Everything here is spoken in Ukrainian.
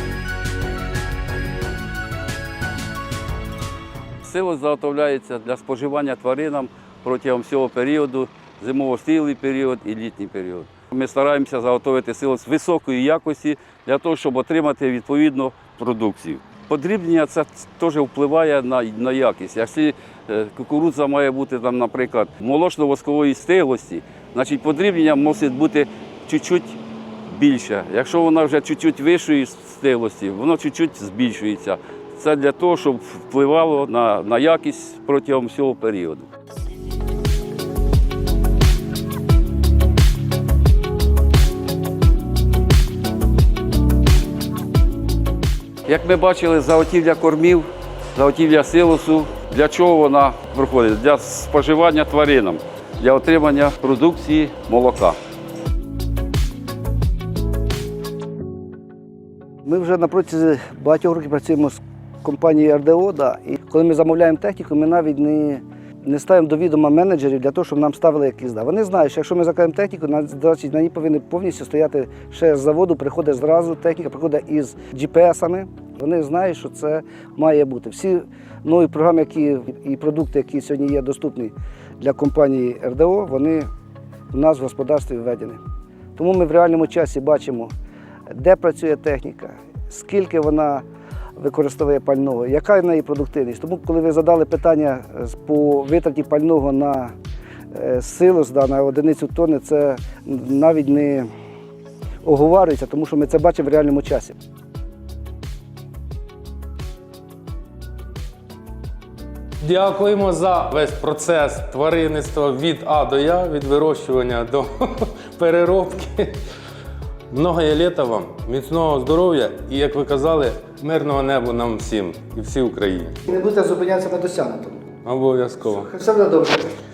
Силос заготовляється для споживання тваринам протягом всього періоду, зимово-стілий період і літній період. Ми стараємося заготовити силос високої якості для того, щоб отримати відповідну продукцію. Подрібнення це теж впливає на, на якість. Якщо е, кукурудза має бути, там, наприклад, молочно-воскової стиглості, значить подрібнення мусить бути чуть-чуть більше. Якщо вона вже чуть-чуть вищої стиглості, воно чуть-чуть збільшується. Це для того, щоб впливало на, на якість протягом всього періоду. Як ми бачили, заготівля кормів, заготівля силосу, для чого вона проходить? Для споживання тваринам, для отримання продукції молока. Ми вже на протязі багатьох років працюємо з компанією РДО, да, і коли ми замовляємо техніку, ми навіть не, не ставимо до відома менеджерів для того, щоб нам ставили якісь. Да. Вони знають, що якщо ми заказуємо техніку, на, значить, на ній повинні повністю стояти ще з заводу, приходить зразу техніка, приходить із GPS-ами. Вони знають, що це має бути. Всі нові програми, які і продукти, які сьогодні є доступні для компанії РДО, вони у нас в господарстві введені. Тому ми в реальному часі бачимо, де працює техніка, скільки вона використовує пального, яка в неї продуктивність. Тому, коли ви задали питання е, по витраті пального на е, силос, на одиницю тонни, це навіть не оговарюється, тому що ми це бачимо в реальному часі. Дякуємо за весь процес тваринництва від А до Я, від вирощування до переробки. Много літа вам, міцного здоров'я і, як ви казали, Мирного неба нам всім і всій Україні. І не будете зупинятися на досягнутому. Обов'язково. Все буде добре.